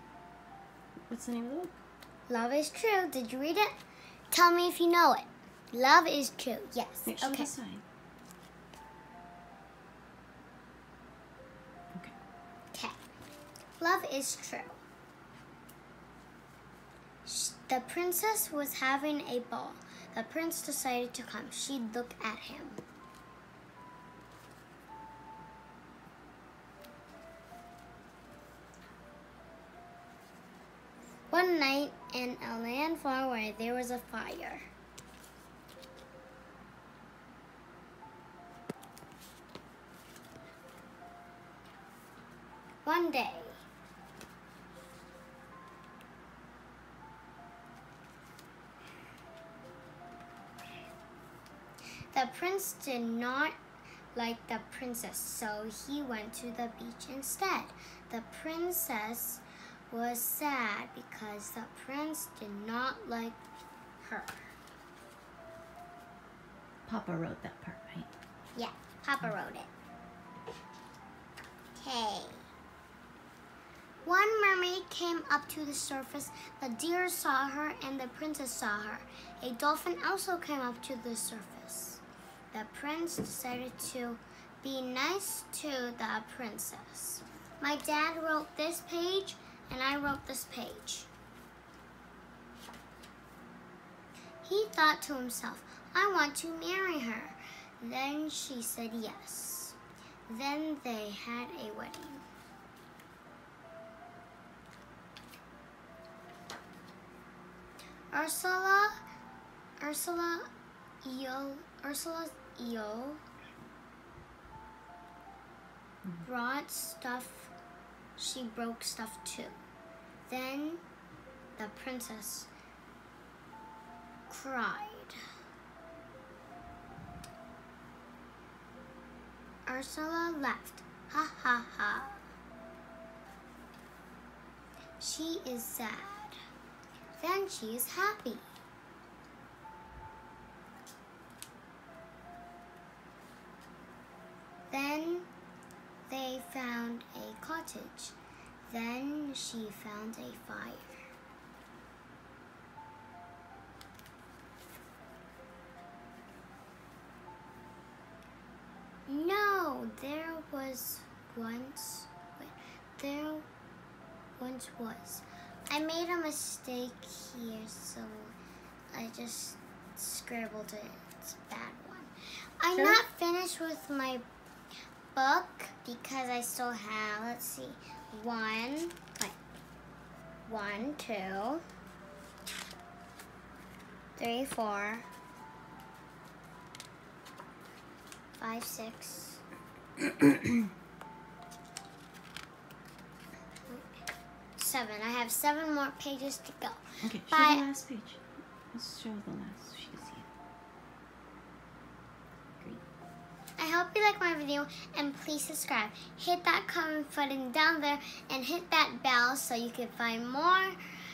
What's the name of the book? Love is true. Did you read it? Tell me if you know it. Love is true. Yes. Make sure okay. sign. Okay. Okay. Love is true. The princess was having a ball. The prince decided to come. She'd look at him. One night in a land far away, there was a fire. One day, the prince did not like the princess, so he went to the beach instead. The princess was sad because the prince did not like her. Papa wrote that part, right? Yeah, Papa wrote it. Okay. One mermaid came up to the surface. The deer saw her and the princess saw her. A dolphin also came up to the surface. The prince decided to be nice to the princess. My dad wrote this page and I wrote this page. He thought to himself, I want to marry her. Then she said yes. Then they had a wedding. Ursula, Ursula, eel, Ursula's eel mm-hmm. brought stuff. She broke stuff too. Then the princess cried. Ursula laughed. Ha ha ha. She is sad. Then she is happy. Cottage. Then she found a fire. No, there was once. There once was. I made a mistake here, so I just scribbled it. It's a bad one. I'm Sure. not finished with my book because I still have, let's see, one, wait, one, two, three, four, five, six, seven. I have seven more pages to go. Okay, show Bye. the last page. Let's show the last so hope you like my video and please subscribe. Hit that comment button down there and hit that bell so you can find more